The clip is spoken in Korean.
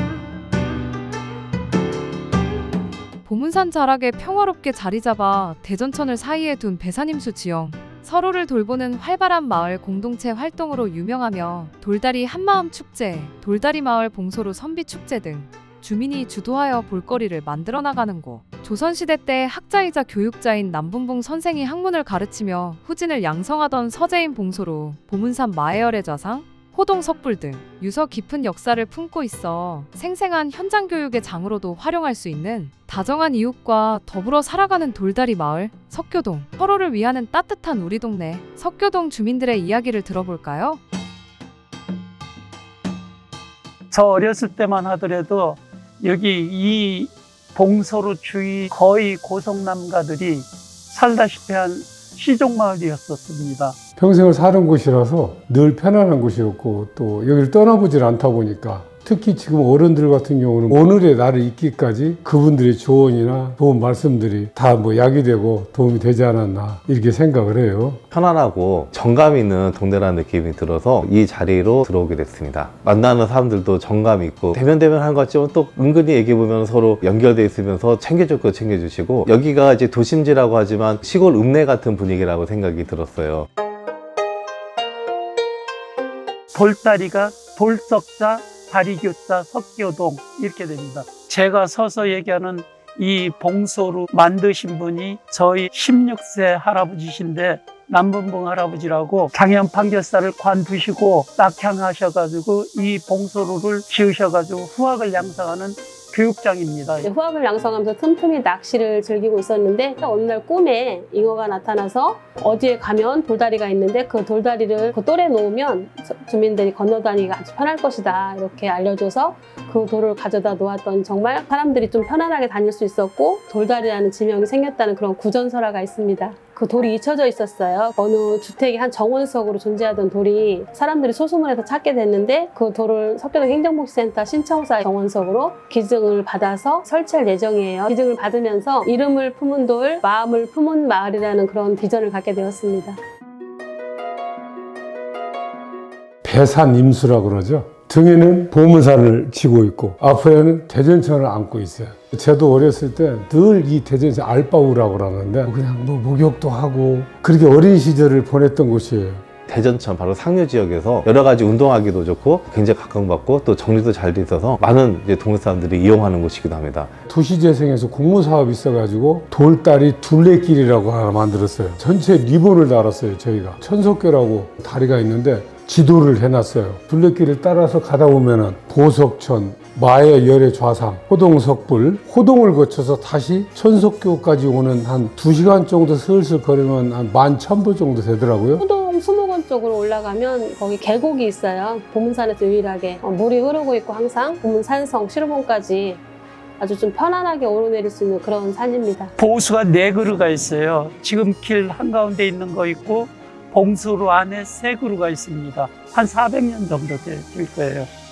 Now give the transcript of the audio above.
보문산 자락에 평화롭게 자리 잡아 대전천을 사이에 둔 배산임수 지형. 서로를 돌보는 활발한 마을 공동체 활동으로 유명하며 돌다리 한마음 축제, 돌다리 마을 봉소로 선비 축제 등 주민이 주도하여 볼거리를 만들어 나가는 곳. 조선시대 때 학자이자 교육자인 남분봉 선생이 학문을 가르치며 후진을 양성하던 서재인 봉소로 보문산 마해열의 좌상, 호동 석불 등 유서 깊은 역사를 품고 있어 생생한 현장 교육의 장으로도 활용할 수 있는 다정한 이웃과 더불어 살아가는 돌다리 마을 석교동 서로를 위하는 따뜻한 우리 동네 석교동 주민들의 이야기를 들어볼까요? 저 어렸을 때만 하더라도 여기 이 봉소로 주위 거의 고성남가들이 살다시피 한 시종마을이었었습니다. 평생을 사는 곳이라서 늘 편안한 곳이었고 또 여기를 떠나보질 않다 보니까 특히 지금 어른들 같은 경우는 오늘의 나를 있기까지 그분들의 조언이나 좋은 말씀들이 다 뭐 약이 되고 도움이 되지 않았나 이렇게 생각을 해요. 편안하고 정감 있는 동네라는 느낌이 들어서 이 자리로 들어오게 됐습니다. 만나는 사람들도 정감 있고 대면대면 한것 같지만 또 은근히 얘기해 보면 서로 연결돼 있으면서 챙겨줄 거 챙겨주시고 여기가 이제 도심지라고 하지만 시골 읍내 같은 분위기라고 생각이 들었어요. 돌다리가 돌석자, 다리교자, 석교동 이렇게 됩니다. 제가 서서 얘기하는 이 봉소로 만드신 분이 저희 16세 할아버지신데 남분봉 할아버지라고 장현 판결사를 관두시고 낙향하셔가지고 이 봉소로를 지으셔가지고 후학을 양성하는 교육장입니다. 이제 후학을 양성하면서 틈틈이 낚시를 즐기고 있었는데 어느 날 꿈에 잉어가 나타나서 어디에 가면 돌다리가 있는데 그 돌다리를 그 돌에 놓으면 서- 주민들이 건너다니기가 아주 편할 것이다 이렇게 알려줘서 그 돌을 가져다 놓았더니 정말 사람들이 좀 편안하게 다닐 수 있었고 돌다리라는 지명이 생겼다는 그런 구전설화가 있습니다. 그 돌이 잊혀져 있었어요. 어느 주택의 한 정원석으로 존재하던 돌이 사람들이 해서 찾게 됐는데 그 돌을 석교동 행정복지센터 신청사 정원석으로 기증을 받아서 설치할 예정이에요. 기증을 받으면서 이름을 품은 돌, 마음을 품은 마을이라는 그런 비전을 갖게 되었습니다. 배산 임수라고 그러죠. 등에는 보문산을 지고 있고 앞에는 대전천을 안고 있어요. 저도 어렸을 때 늘 이 대전천 알바우라고 그러는데 그냥 뭐 목욕도 하고 그렇게 어린 시절을 보냈던 곳이에요. 대전천 바로 상류 지역에서 여러 가지 운동하기도 좋고 굉장히 각광받고 또 정리도 잘 돼 있어서 많은 이제 동네 사람들이 이용하는 곳이기도 합니다. 도시재생에서 공모 사업이 있어가지고 돌다리 둘레길이라고 하나 만들었어요. 전체 리본을 달았어요. 저희가 천석교라고 다리가 있는데 지도를 해놨어요. 둘레길을 따라서 가다 보면은 보석천, 마의 열의 좌상, 호동석불, 호동을 거쳐서 다시 천석교까지 오는 한 두시간 정도 슬슬 걸으면 한 만 천보 정도 되더라고요. 호동 수목원 쪽으로 올라가면 거기 계곡이 있어요. 보문산에서 유일하게 어, 물이 흐르고 있고 항상 보문산성 시루봉까지 아주 좀 편안하게 오르내릴 수 있는 그런 산입니다. 보수가 네 그루가 있어요. 지금 길 한가운데 있는 거 있고 봉수로 안에 세 그루가 있습니다. 한 400년 정도 될 거예요.